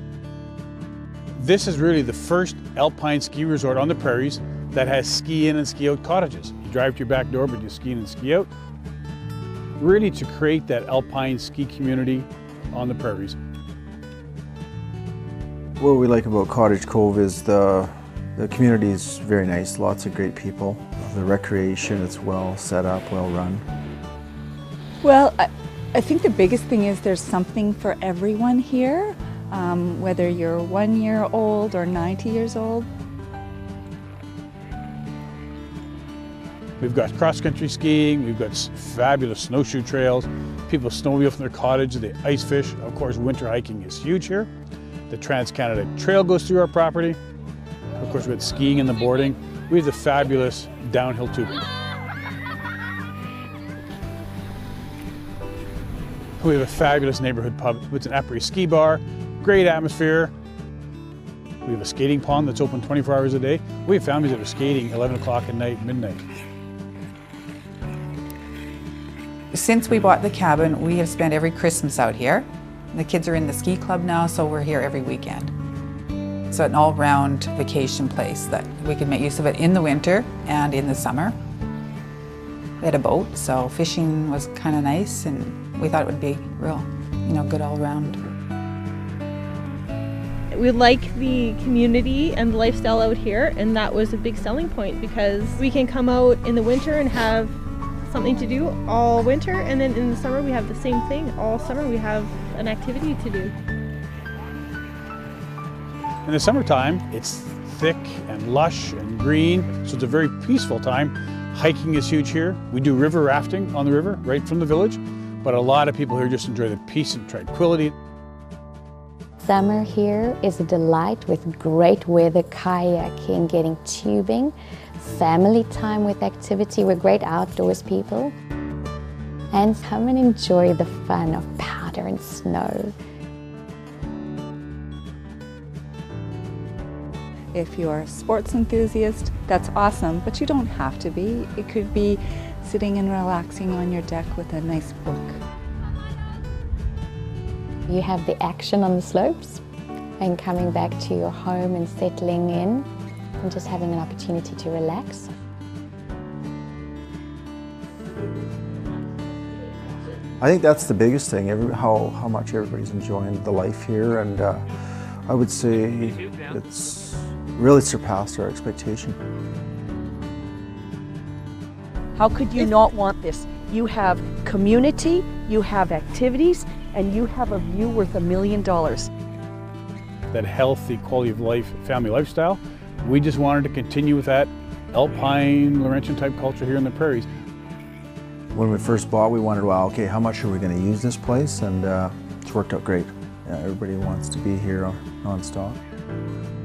This is really the first alpine ski resort on the prairies that has ski in and ski out cottages. You drive to your back door, but you ski in and ski out. Really to create that alpine ski community on the prairies. What we like about Cottage Cove is the, the community is very nice, lots of great people. The recreation, it's well set up, well run. Well, I, I think the biggest thing is there's something for everyone here, um, whether you're one year old or 90 years old. We've got cross-country skiing, we've got fabulous snowshoe trails, people snowmobile from their cottage, they ice fish. Of course, winter hiking is huge here. The Trans-Canada Trail goes through our property. Of course, we skiing and the boarding. We have the fabulous downhill tubing. We have a fabulous neighborhood pub. It's an après ski bar, great atmosphere. We have a skating pond that's open 24 hours a day. We have families that are skating 11 o'clock at night, midnight. Since we bought the cabin, we have spent every Christmas out here. The kids are in the ski club now, so we're here every weekend. So an all-round vacation place that we can make use of it in the winter and in the summer. We had a boat, so fishing was kind of nice, and we thought it would be real, you know, good all around. We like the community and the lifestyle out here, and that was a big selling point because we can come out in the winter and have something to do all winter, and then in the summer we have the same thing. All summer we have an activity to do. In the summertime, it's thick and lush and green, so it's a very peaceful time. Hiking is huge here. We do river rafting on the river right from the village, but a lot of people here just enjoy the peace and tranquility. Summer here is a delight with great weather, kayaking, getting tubing, family time with activity. We're great outdoors people. And come and enjoy the fun of powder and snow. If you're a sports enthusiast, that's awesome, but you don't have to be. It could be sitting and relaxing on your deck with a nice book. You have the action on the slopes and coming back to your home and settling in and just having an opportunity to relax. I think that's the biggest thing, every, how, how much everybody's enjoying the life here and uh, I would say it's really surpassed our expectation. How could you not want this? You have community, you have activities, and you have a view worth a million dollars. That healthy quality of life, family lifestyle, we just wanted to continue with that alpine Laurentian type culture here in the prairies. When we first bought, we wondered, well, okay, how much are we going to use this place? And uh, it's worked out great. Yeah, everybody wants to be here nonstop.